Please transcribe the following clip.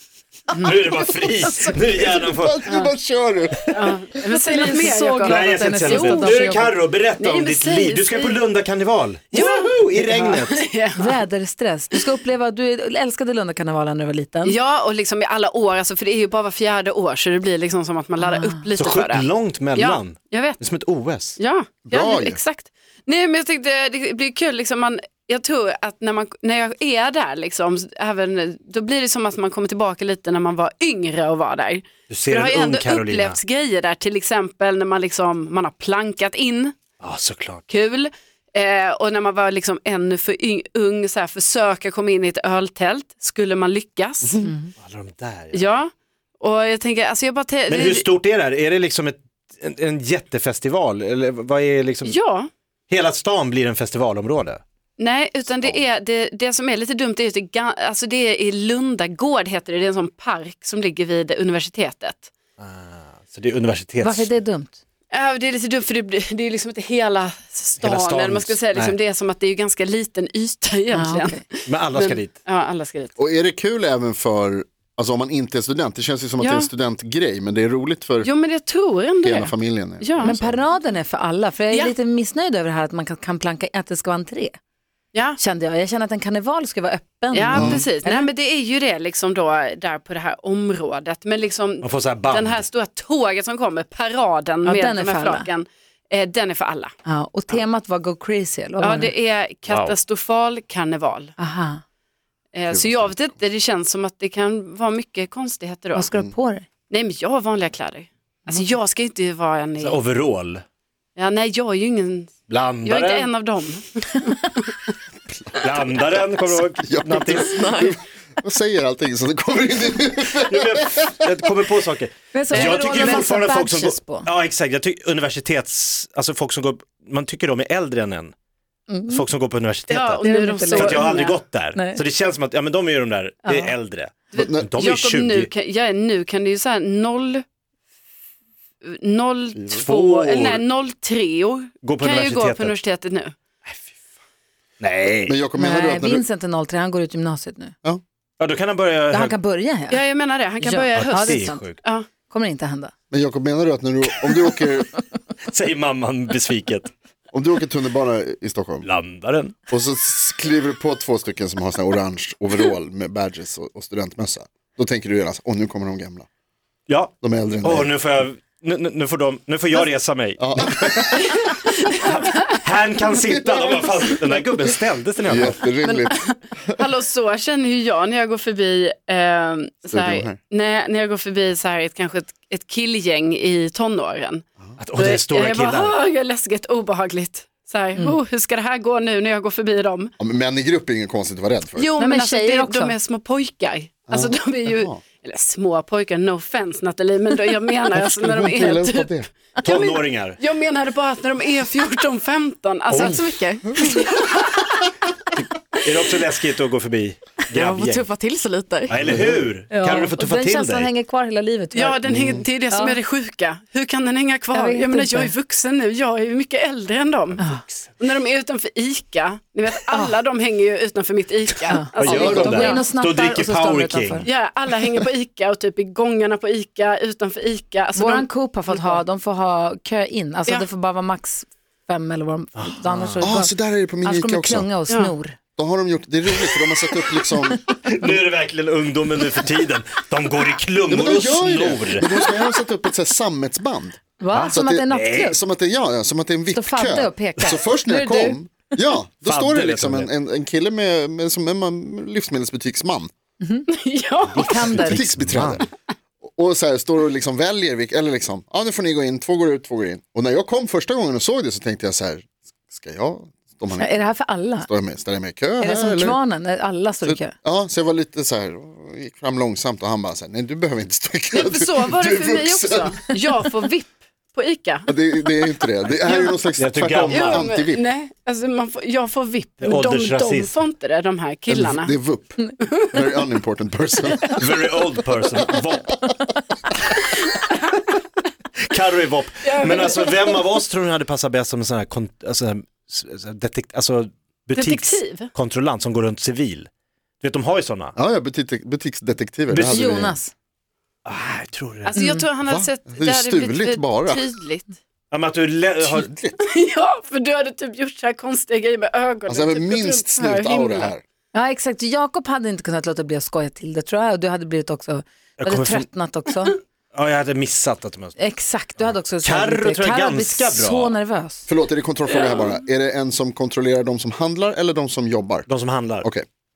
Nu är det bara fri, nu är hjärnan full. Vad- Nu bara kör du. Men säg något mer, så Jakob. glad. Nej, jag ska inte säga Jo, något. de Nu är får det jobba. Carro, berätta Nej, om men ditt säg, liv. Du ska säg. på Lunda karneval. Woho! I regnet. Väderstress. Du ska uppleva, du älskade Lundakarnevalen när du var liten. Ja, och liksom i alla år, alltså, för det är ju bara var fjärde år, så det blir liksom som att man laddar upp lite Så för sjukt det. långt Ja, mellan. jag vet. Det är som ett OS. Ja, Bra ja ju. exakt. Nej, men jag tyckte det blir kul, liksom man, jag tror att när, man, när jag är där, liksom, även, då blir det som att man kommer tillbaka lite när man var yngre och var där. Du För ser det har ju en ung ändå Carolina. upplevts grejer där, till exempel när man, liksom, man har plankat in, Ja, såklart. kul. Eh, och när man var liksom ännu för yng, ung, så här, försöka komma in i ett öltält, skulle man lyckas? Mm. Alla de där. ja. Ja, och jag tänker, alltså jag bara... te- Men det- hur stort är det här? Är det liksom ett, en, en jättefestival? Eller vad är liksom? Ja, Hela stan blir en festivalområde. nej, utan det är det, det som är lite dumt är att det, ga- alltså det är i Lundagård heter det, det är en sån park som ligger vid universitetet. Ah, Så det är universitets... Varför är det dumt? Ja, Det är lite dumt för det, blir- det är liksom inte hela stan, Hela stan, eller man ska säga, liksom, nej. det är som att det är ju ganska liten yta egentligen. okej. Men alla ska dit. Ja, alla ska dit. Och är det kul även för, alltså om man inte är student, det känns ju som att Ja. det är en studentgrej, men det är roligt för Jo men jag tror ändå hela det. familjen. Ja. Men paraden är för alla, för jag är Ja. lite missnöjd över det här att man kan, kan planka, att det ska vara entré. Ja. Kände jag. Jag känner att en karneval ska vara öppen. Ja, precis. Nej, men det är ju det liksom då, där på det här området. Men liksom Man får så här band. den här stora tåget som kommer, paraden Ja, med den är de här för alla. flaken, eh, den är för alla. Ja, och temat var Go Crazy, eller vad Ja, var det? det är katastrofal karneval. Aha. Eh, så jag vet inte, det känns som att det kan vara mycket konstigheter då. Vad ska du ha på dig? Nej, men jag har vanliga kläder. Alltså jag ska inte vara en... Så här I... Overall. Ja, nej, jag är ju ingen... Jag är inte Blandaren. en av dem. Blandaren, kommer du ihåg? Nattis? Vad säger allting som kommer in i Jo, men jag- Jag kommer på saker. Men så jag overall tycker ju med fortfarande massa folk som badges går, på. ja exakt, jag tycker universitets, alltså folk som går, man tycker de är äldre än en. Folk som går på universitetet. Ja, och Det är nu är väl de inte så För att jag har unga. aldrig gått där. Nej. Så det känns som att, ja men de är ju de där, det är äldre. Men de är ju Jakob, 20. nu kan, ja, nu kan det ju så här 0, 0, Två 2, nej 0, 3 Gå på kan ju gå universitetet. på universitetet nu. Nej. Men Jakob, menar du Nej, att när du... Vincent är 03, han går ut gymnasiet nu. Ja då kan han börja, Han kan börja här. Ja, jag menar det, han kan Ja. börja i Ja, höst. det det är är sant. sjukt. Ja. Kommer inte hända. Men Jakob, menar du att när du, om du åker, Säger mamman besviket. om du åker tunnelbana i Stockholm Blandaren. och så s- kliver du på två stycken som har sån här orange overall med badges och, och studentmössa, då tänker du genast, åh nu kommer de gamla, Ja. de är äldre än Åh dig. nu får jag, nu, nu- nu får de, nu får jag resa mig. Ja. Han kan sitta. De bara, fan, den där gubben ställde sig ner. Jätterimligt. Hallå, så känner ju jag när jag går förbi, ehm, så Studion här. här, när, när jag går förbi så här, ett, kanske ett, ett killgäng i tonåren. Att, åh, det är stora jag bara, killar. Mm. "Åh, jag är läskigt, obehagligt. Så här, oh, hur ska det här gå nu när jag går förbi dem? Ja, men män i grupp är inget konstigt att vara rädd för. Jo, men men, alltså, tjejer det, också. de är små pojkar. Alltså de är ju, Jaha. eller små pojkar, no offense Nathalie, men då, jag menar alltså när de Killar är på typ, det. Tonåringar. jag menade bara att när de är 14-15, alltså Så mycket. Är det också läskigt att gå förbi Jag får grabbgäng? tuffa till så lite. Ja, eller hur? Kan du få och tuffa den till känslan dig? hänger kvar hela livet. tyvärr. Ja, den hänger, det är det som är det sjuka. Hur kan den hänga kvar? Mm. Jag Jag, vet menar, inte. jag är vuxen nu, jag är ju mycket äldre än dem. Och när de är utanför ICA, ni vet alla de hänger ju utanför mitt ICA. Alltså, Vad gör de går in där? och snattar De och så dricker står de Power utanför. King. Ja, alla hänger på ICA och typ i gångarna på ICA, utanför ICA. Alltså, Våran de, Coop har fått ha, de får ha kö in, alltså Ja. det får bara vara max fem eller vad de, annars, så, Ja, så där är det på min annars Ica kommer också. klunga och snor. Då har de gjort, det är roligt för de har satt upp liksom, Nu är det verkligen ungdomen nu för tiden. De går i Nej, men klungor de och gör ju det. snor. Men de ska ju ha satt upp ett så här sammetsband. Va? Så Som att det är nattklubb? Som att det, ja, ja, som att det är en Står VIP-kö. Fadde och pekar. Så först när jag Nu är det kom, ja, då Fadde står det vet liksom om en, det. en, en kille med, med, som en man- livsmedelsbutiksman, ja. Vikander. butiksbiträde. Och så här, står och liksom väljer, vilk- eller liksom, ja nu får ni gå in, två går ut, två går in. Och när jag kom första gången och såg det så tänkte jag så här, ska jag, står, man, Är det här för alla? står jag med, ställer jag mig i kö Är här det som eller? kvarnen, när alla står i kö? Ja, så jag var lite så här, och gick fram långsamt och han bara så här, nej du behöver inte stå i kö. Nej, för så var du det är för mig vuxen. också. Jag får VIP på ICA. Ja, Det, det är ju inte det. Det här är ju någon slags Jag tycker tvärtom, gammal. anti-VIP. nej, alltså man får, jag får VIP. Men De, de Åldersrasism. får inte det, de här killarna. Det är VUP. Very unimportant person. Very old person. Vop. Carro är vopp. Men alltså vem av oss tror ni hade passat bäst som en sån här, kont- alltså, sån här s- så här detekt- alltså, Detektiv? butikskontrollant som går runt civil? Du vet de har ju sådana. Ja, ja butik, butiksdetektiver. det Butik- hade vi. Jonas. Ah, jag tror det. Alltså jag tror han hade Va? sett, Det är stuligt för bara. tydligt. Ja, men att du lä- har, Tydligt. ja, för du hade typ gjort så här konstiga grejer med ögonen. Alltså jag har typ gått runt minst så här och snutaura himlat. här. Ja exakt, Jakob hade inte kunnat låta bli att skoja till det tror jag och du hade blivit också, du hade kommer från- tröttnat också. ja, jag hade missat att de har... Exakt, du hade också så Carro här lite- tror jag Carro hade ganska blivit bra. så nervös. Förlåt, är det kontrollfråga här bara? Är det en som kontrollerar de som handlar eller de som jobbar? De som handlar. Okej,